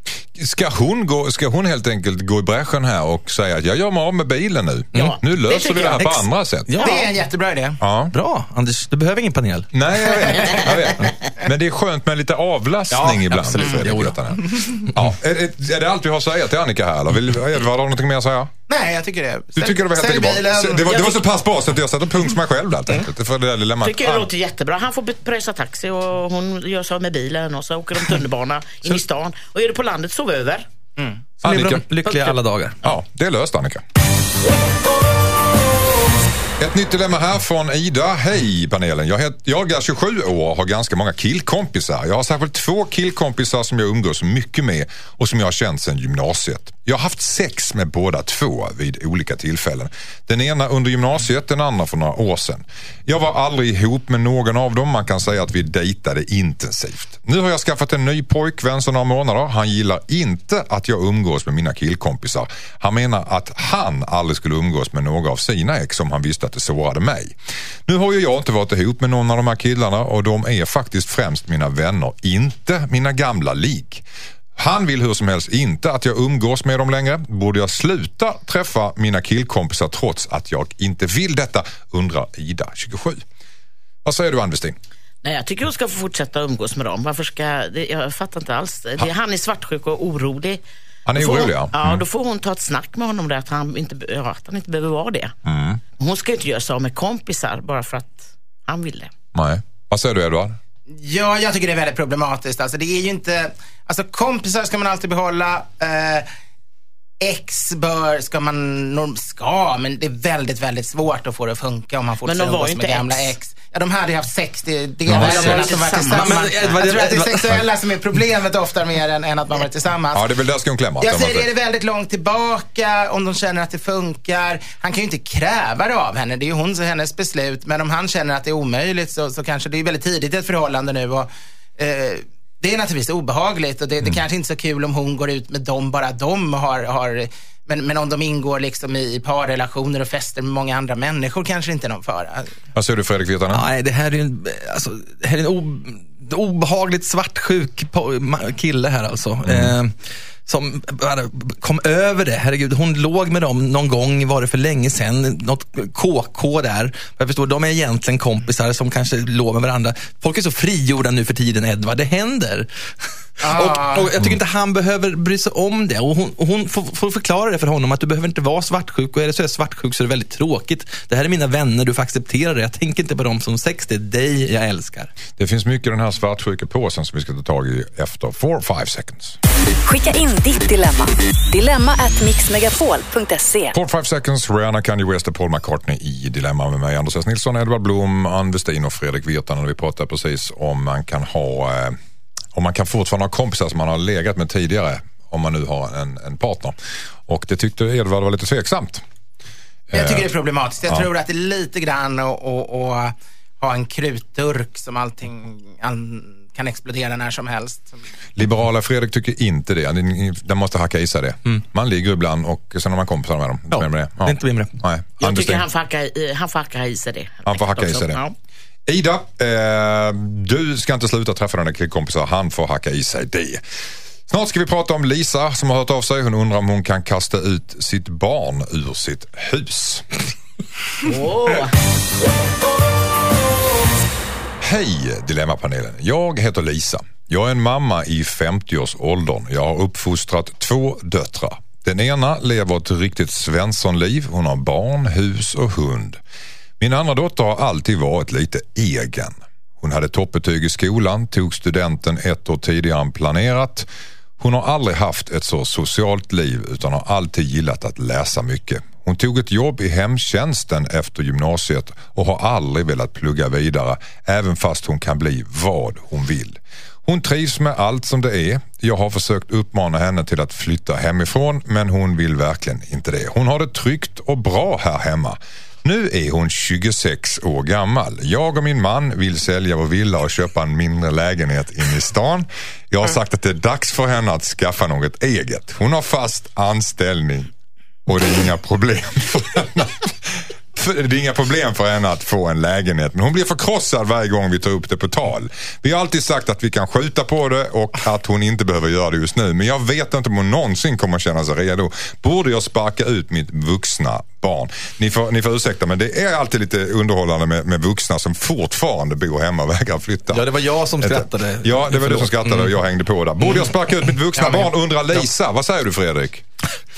Ska hon, gå, ska hon helt enkelt gå i bräschen här och säga att jag gör mig av med bilen nu? Ja, nu löser vi det här jag. på andra sätt. Ja. Det är en jättebra idé. Ja. Bra, Anders. Du behöver ingen panel. Nej, jag vet, jag vet. Men det är skönt med lite avlastning Ja, ibland. absolut. Fredrik. Ja, är, är- är det allt vi har att säga till Annika här? Eller vill Edvard har du någonting mer att säga? Nej, jag tycker det. Du tycker det var helt Sälj enkelt bra? bilen. Det var, det Jag var så pass bra så att jag satte punkt för mig själv där, helt enkelt. För det där. Tycker det låter jättebra. Han får pröjsa taxi och hon gör så med bilen och så åker de tunnelbana in i stan. Och är det på landet, sov över. Så lever Annika. lyckliga alla dagar. Ja, det är löst Annika. Ett nytt dilemma här från Ida. Hej panelen. Jag, het, jag är 27 år och har ganska många killkompisar. Jag har särskilt två killkompisar som jag umgås mycket med och som jag har känt sedan gymnasiet. Jag har haft sex med båda två vid olika tillfällen. Den ena under gymnasiet, den andra för några år sedan. Jag var aldrig ihop med någon av dem. Man kan säga att vi dejtade intensivt. Nu har jag skaffat en ny pojkvän sedan några månader. Han gillar inte att jag umgås med mina killkompisar. Han menar att han aldrig skulle umgås med några av sina ex om han visste att det sårade mig. Nu har ju jag inte varit ihop med någon av de här killarna och de är faktiskt främst mina vänner, inte mina gamla lik. Han vill hur som helst inte att jag umgås med dem längre. Borde jag sluta träffa mina killkompisar trots att jag inte vill detta? Undrar Ida, 27. Vad säger du Ann Westin? Nej, jag tycker hon ska få fortsätta umgås med dem. Varför ska, det, jag fattar inte alls. Det, han är svartsjuk och orolig. Han är orolig, ja. Mm. Då får hon ta ett snack med honom där att han inte, ja, att han inte behöver vara det. Mm. Hon ska ju inte göra sig av med kompisar bara för att han vill det. Nej. Vad säger du Edvard? Ja, jag tycker det är väldigt problematiskt. Alltså, det är ju inte... Alltså kompisar ska man alltid behålla. Eh, ex bör, ska man, norm, ska, men det är väldigt, väldigt svårt att få det att funka om man fortsätter umgås med gamla ex. ex. Ja, de hade ju haft sex, det, det Ja, är väl att de ju var tillsammans. Men, vad- jag tror att det är sexuella som är problemet ofta mer än, än att man varit tillsammans. Ja, det är väl där skon klämmer. Jag säger är det väldigt långt tillbaka, om de känner att det funkar. Han kan ju inte kräva det av henne, det är ju hon, hennes beslut. Men om han känner att det är omöjligt så, så kanske det är väldigt tidigt i ett förhållande nu. Och, eh, det är naturligtvis obehagligt och det, det kanske inte är så kul om hon går ut med dem, bara de har, har men, men om de ingår liksom i, parrelationer och fester med många andra människor kanske inte är någon fara. Vad säger du Fredrik Virtanen? Nej, det här är ju en, alltså, det här är en o, obehagligt svartsjuk kille här alltså. Eh, som kom över det. Herregud, hon låg med dem någon gång, var det för länge sedan, något KK där. Jag förstår, de är egentligen kompisar som kanske låg med varandra. Folk är så frigjorda nu för tiden, Edvard. Det händer. Ah. Och, och jag tycker inte han behöver bry sig om det. Och hon, och hon får, får förklara det för honom att du behöver inte vara svartsjuk. Och är det så är jag svartsjuk så är det väldigt tråkigt. Det här är mina vänner, du får acceptera det. Jag tänker inte på dem som sex, det är dig jag älskar. Det finns mycket i den här svartsjukepåsen som vi ska ta tag i efter 4-5 seconds. Skicka in ditt dilemma. Dilemma at mixmegapol.se 4-5 seconds, Rihanna, Kanye West och Paul McCartney i Dilemma med mig, Anders S. Nilsson, Edvard Blom, Ann Westin och Fredrik Virtanen. Vi pratade precis om man kan ha, eh, om man kan fortfarande ha kompisar som man har legat med tidigare, om man nu har en, en partner. Och det tyckte Edvard var lite tveksamt. Jag tycker det är problematiskt. Jag ja. tror att det är lite grann att ha en krutdurk som allting all, kan explodera när som helst. Liberala Fredrik tycker inte det. Den måste hacka i sig det. Man ligger ibland och sen har man kompisar med dem. Ja, Med det. det är inte med det. Nej. Jag Anders tycker han får, hacka, i- han får hacka i sig det. Han får hacka i sig det. Ida, eh, du ska inte sluta träffa dina killkompisar. Han får hacka i sig det. Snart ska vi prata om Lisa som har hört av sig. Hon undrar om hon kan kasta ut sitt barn ur sitt hus. Hej Dilemmapanelen. Jag heter Lisa. Jag är en mamma i 50-årsåldern. Jag har uppfostrat två döttrar. Den ena lever ett riktigt svenssonliv. Hon har barn, hus och hund. Min andra dotter har alltid varit lite egen. Hon hade toppbetyg i skolan, tog studenten ett år tidigare än planerat. Hon har aldrig haft ett så socialt liv utan har alltid gillat att läsa mycket. Hon tog ett jobb i hemtjänsten efter gymnasiet och har aldrig velat plugga vidare även fast hon kan bli vad hon vill. Hon trivs med allt som det är. Jag har försökt uppmana henne till att flytta hemifrån men hon vill verkligen inte det. Hon har det tryggt och bra här hemma. Nu är hon 26 år gammal. Jag och min man vill sälja vår villa och köpa en mindre lägenhet inne i stan. Jag har sagt att det är dags för henne att skaffa något eget. Hon har fast anställning och det är inga problem för henne. För det är inga problem för henne att få en lägenhet men hon blir förkrossad varje gång vi tar upp det på tal. Vi har alltid sagt att vi kan skjuta på det och att hon inte behöver göra det just nu. Men jag vet inte om hon någonsin kommer känna sig redo. Borde jag sparka ut mitt vuxna barn? Ni får, ni får ursäkta men det är alltid lite underhållande med, med vuxna som fortfarande bor hemma och vägrar flytta. Ja, det var jag som skrattade. Ja, det var du som skrattade och jag hängde på där. Borde jag sparka ut mitt vuxna men- barn undrar Lisa. Vad säger du Fredrik?